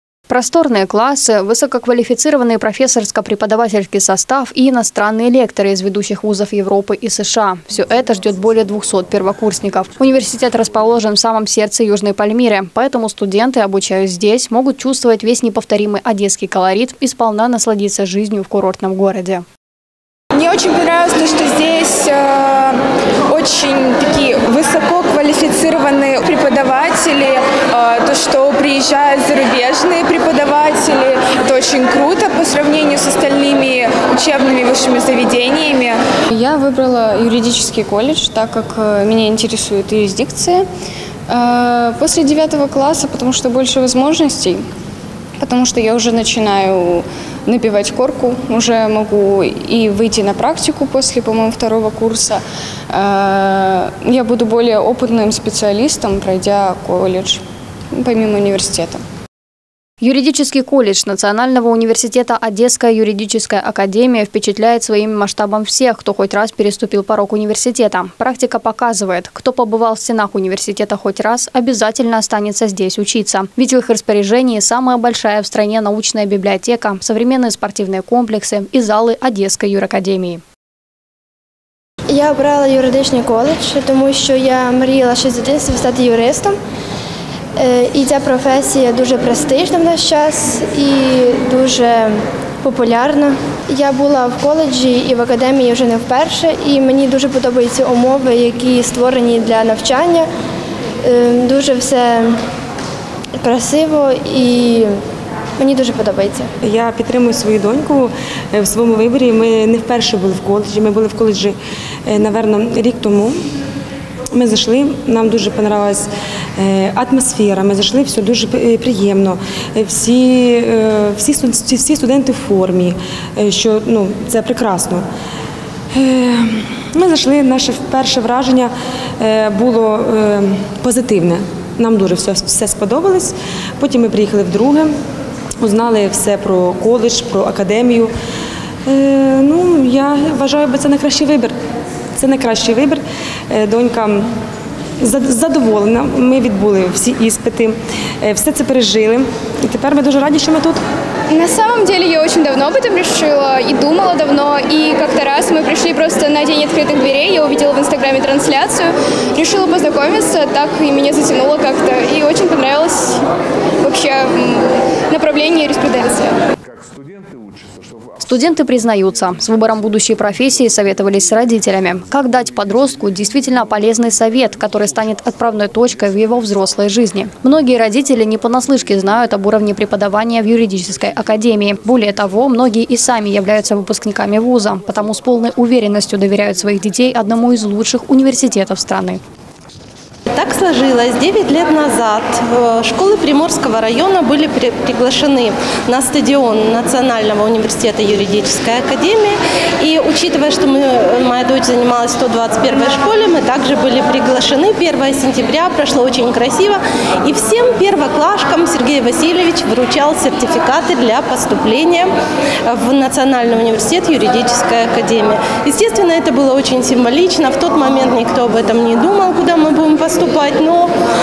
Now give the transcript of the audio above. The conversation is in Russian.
Просторные классы, высококвалифицированный профессорско-преподавательский состав и иностранные лекторы из ведущих вузов Европы и США. Все это ждет более 200 первокурсников. Университет расположен в самом сердце Южной Пальмиры, поэтому студенты, обучаясь здесь, могут чувствовать весь неповторимый одесский колорит и сполна насладиться жизнью в курортном городе. Мне очень понравилось то, что здесь э, очень такие высококвалифицированные преподаватели, э, то, что приезжают зарубежные преподаватели. Это очень круто по сравнению с остальными учебными высшими заведениями. Я выбрала юридический колледж, так как э, меня интересует юрисдикция. Э, после девятого класса, потому что больше возможностей, потому что я уже начинаю набивать корку, уже могу и выйти на практику после, по-моему, второго курса. Э, я буду более опытным специалистом, пройдя колледж, помимо университета. Юридический колледж Национального университета Одесская юридическая академия впечатляет своим масштабом всех, кто хоть раз переступил порог университета. Практика показывает, кто побывал в стенах университета хоть раз, обязательно останется здесь учиться. Ведь в их распоряжении самая большая в стране научная библиотека, современные спортивные комплексы и залы Одесской юракадемии. Я обрала юридичний коледж, тому що я мріяла ще з дитинства стати юристом. Е, і ця професія дуже престижна в наш час і дуже популярна. Я була в коледжі і в академії вже не вперше, і мені дуже подобаються умови, які створені для навчання. Е, дуже все красиво і мені дуже подобається. Я підтримую свою доньку е, в своєму виборі. Ми не вперше були в коледжі. Ми були в коледжі, напевно, рік тому. Ми зайшли, нам дуже понравилась е, атмосфера. Ми зайшли, все дуже е, приємно. Е, всі всі, всі студенти в формі, що ну, це прекрасно. Ми зайшли, наше перше враження було позитивне. Нам дуже все все сподобалось. Потім ми приїхали вдруге, узнали все про коледж, про академію. Ну, Я вважаю, що це найкращий вибір. Це найкращий вибір. Е, донька задоволена. Ми відбули всі іспити, все це пережили. І тепер ми дуже раді, що ми тут. На самом деле я очень давно об этом решила и думала давно. И как-то раз мы пришли просто на день открытых дверей, я увидела в Инстаграме трансляцию, решила познакомиться, так и меня затянуло как-то. И очень понравилось вообще направление юриспруденции. Студенты признаются, с выбором будущей профессии советовались с родителями. Как дать подростку действительно полезный совет, который станет отправной точкой в его взрослой жизни. Многие родители не понаслышке знают об уровне преподавания в юридической академии. Более того, многие и сами являются выпускниками вуза, потому с полной уверенностью доверяют своих детей одному из лучших университетов страны. Так сложилось. 9 лет назад э, школы Приморского района были при приглашены на стадион Национального университета юридической академии. И учитывая, что мы, моя дочь занималась в 121 школе, мы также были приглашены. 1 сентября прошло очень красиво. И всем первоклашкам Сергей Васильевич вручал сертификаты для поступления в Национальный университет юридической академии. Естественно, это было очень символично. В тот момент никто об этом не думал, куда мы будем поступать поступать, но